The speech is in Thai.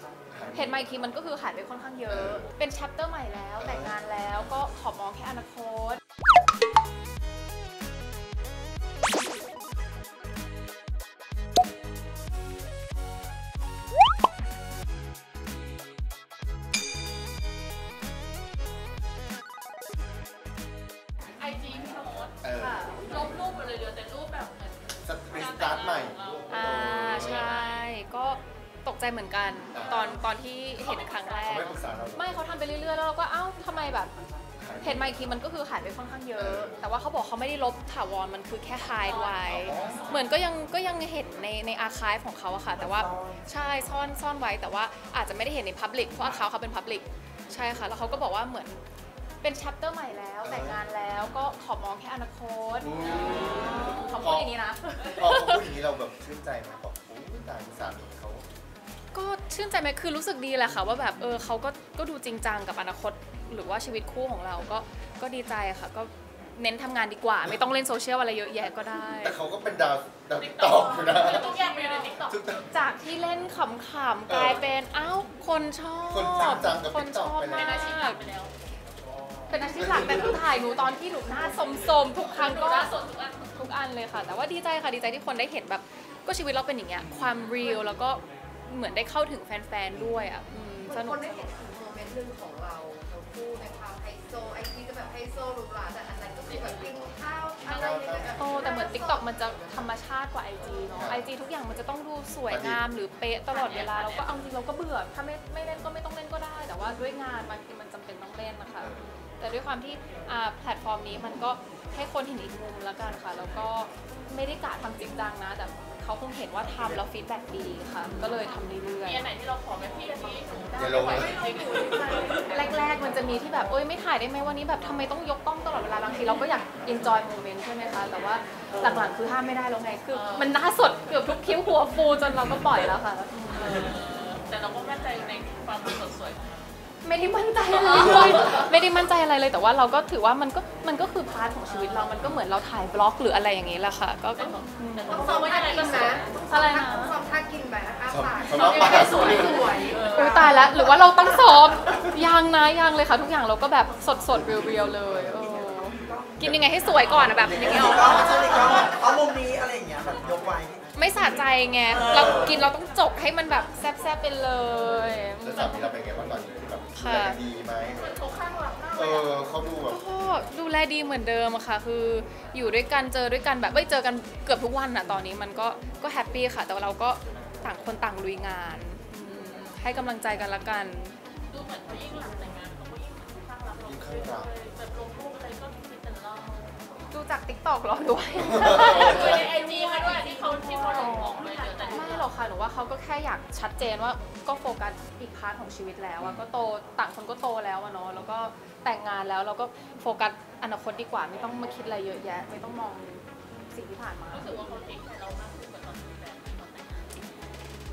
เห็นมาอีกทีมันก็คือหายไปค่อนข้างเยอะ เป็นชัปเตอร์ใหม่แล้ว แต่งงานแล้วก็ขอมองแค่อนาคตไอจีพี่โน้ตเออค่ะลบรูปไปเลยเหลือแต่รูปแบบ เหมือนสรีสตาร์ทใหม่ อ่าใช่ ก็ตกใจเหมือนกัน ตอนตอนที่เห็นครั้งแรเขากไม่ปรึกษาเราหรอไม่เขาทำไปเรื่อยๆ แล้วเราก็เอ้าทำไมแบบ เห็นมาอีกทีมันก็คือหายไปค่อนข้างเยอะ แต่ว่าเขาบอกเขาไม่ได้ลบถาวรมันคือแค่ไฮไว้ เหมือนก็ยังก็ยังเห็นในในอาร์คีฟของเขาอะค่ะ แต่ว่าใช่ซ่อนซ่อนไว้ แต่ว่าอาจจะไม่ได้เห็นในพับลิกเพราะเขาเขาเป็นพับลิกใช่ค่ะ แล้วเขาก็บอกว่าเหมือนเป็นชัปเตอร์ใหม่แล้วแต่งงานแล้วก็ขอมองแค่อนาคต อืมเขาพูด อย่างนี้นะ พอเขาพูดอย่างนี้เราแบบชื่นใจไหมบอกโอ้ยตายสามีเขาก็ชื่นใจไหมคือรู้สึกดีแหละค่ะ ว่าแบบเออเขาก็ก็ดูจริงจังกับอนาคต หรือว่าชีวิตคู่ของเราก็ก็ดีใจค่ะ ก็เน้นทำงานดีกว่า ไม่ต้องเล่นโซเชียลอะไรเยอะแยะก็ได้ แต่เขาก็เป็นดาวดาวติ๊กตอกอยู่นะทุกอย่างมีในทิกตอกทุกอย่างจากที่เล่นขำๆกลายเป็นอ้าวคนชอบคนจริงจังกับคนชอบ TikTok ไปมาแล้วเป็นอาชีพหลักกไปแล้ว เป็นอาชีพหลักแต่คือถ่ายหนูตอนที่หนูหน้าสมๆทุกครั้งดูก็ล่าสุดทุกอันทุกอันเลยค่ะ แต่ว่าดีใจค่ะดีใจที่คนได้เห็นแบบ ก็ชีวิตเราเป็นอย่างเงี้ยความเรียลแล้วก็เหมือนได้เข้าถึงแฟนๆด้วยอะอืมสนุคกนได้เห็นอีกโมเมนต์หนึ่งของเราทั้งคู่ในความไฮโซไอทีจะแบบไฮโซหรูหราแต่อันนั้นก็คือแบบกินข้าวอะไรอย่างเงี้ยโอ้แต่เหมือน t ิ k t o k มันจะธรรมชาติกว่า IG เนาะ IG ทุกอย่างมันจะต้องดูสวยงามหรือเป๊ะตลอดเวลาเราก็เอาจริงเราก็เบื่อถ้าไม่ไม่เล่นก็ไม่ต้องเล่นก็ได้ แต่ว่าด้วยงานบางทีมันจำเป็นต้องเล่นนะคะ แต่ด้วยความที่อ่าแพลตฟอร์มนี้มันก็ให้คนเห็นอีกมุมแล้วกันค่ะ แล้วก็ไม่ได้กะทำจริงจังนะ แต่เขาคงเห็นว่าทำแล้วฟีดแบ็กดีค่ะ ก็เลยทำเรื่อยมีอันไหนที่เราขอไหมพี่อันนี้หนูได้อย่าลงไหวเลยไม่ถูกๆแรก ๆ มันจะมีที่แบบเอ้ยไม่ถ่ายได้ไหมวันนี้แบบทำไมต้องยกกล้องตลอดเวลาบางทีเราก็อยาก enjoy moment ใช่ไหมคะ แต่ว่าหลังๆคือห้ามไม่ได้แล้วไง คือ มันหน้าสดเกือบทุกคิ้วหัวฟูจนเราก็ปล่อยแล้วค่ะเออแต่เราก็มั่นใจในความสดสวย ไม่ได้มั่นใจอะไรเลยไม่ได้มั่นใจอะไรเลยแต่ว่าเราก็ถือว่ามันก็มันก็คือพาร์ทของชีวิตเรา มันก็เหมือนเราถ่ายบล็อกหรืออะไรอย่างนี้แหละค่ะ ก็ก็อืมต้องซ้อมท่ากินไหมอะไรนะต้องซ้อมท่ากินไหมอ้าปากเขามาปากสวยสวยอุ้ยตายแล้วหรือว่าเราต้องซ้อมยังนะยังเลยค่ะ ทุกอย่างเราก็แบบสดสดๆเรียวๆเลยเออกินยังไงให้สวยก่อนอะแบบอย่างเงี้ยหรอก็ใช่ไหมก็เอามุมนี้อะไรอย่างเงี้ยแบบยกไว้ไม่สะใจไงเรากินเราต้องจกให้มันแบบแซ่บๆไปเลยแล้วสามีเราเป็นไงบ้างตอนนี้คือแบบ ดูค่ะแลกันดีไหมเขาข้างหลังมากเออเขาดูแบบก็ดูแลดีเหมือนเดิมอะค่ะ คืออยู่ด้วยกันเจอด้วยกันแบบไม่เจอกันเกือบทุกวันอะตอนนี้มันก็ก็แฮปปี้ค่ะ แต่ว่าเราก็ต่างคนต่างลุยงานอืมให้กำลังใจกันละกัน ดูเหมือนเขายิ่งหลังแต่งงานเขาก็ยิ่งข้างรักเรายิ่งข้างรักแบบลงรูปอะไรก็คิดแต่เราดูจากติ๊กต็อกหรอด้วย ดูในไอจีเขาด้วยที่เขาที่เขาลงออกไปเยอะแต่ไม่ห รอกค่ะหนูว่าเขาก็แค่อยากชัดเจนว่าก็โฟกัสอีกพาร์ทของชีวิตแล้วอะก็โตต่างคนก็โตแล้วอะเนาะแล้วก็แต่งงานแล้วเราก็โฟกัสอนาคตดีกว่า ไม่ต้องมาคิดอะไรเยอะแยะ ไม่ต้องมองสิ่งที่ผ่านมา รู้สึกว่าเขาเทคแคร์เรามากขึ้นกว่าตอนที่แบบตอนแต่งงาน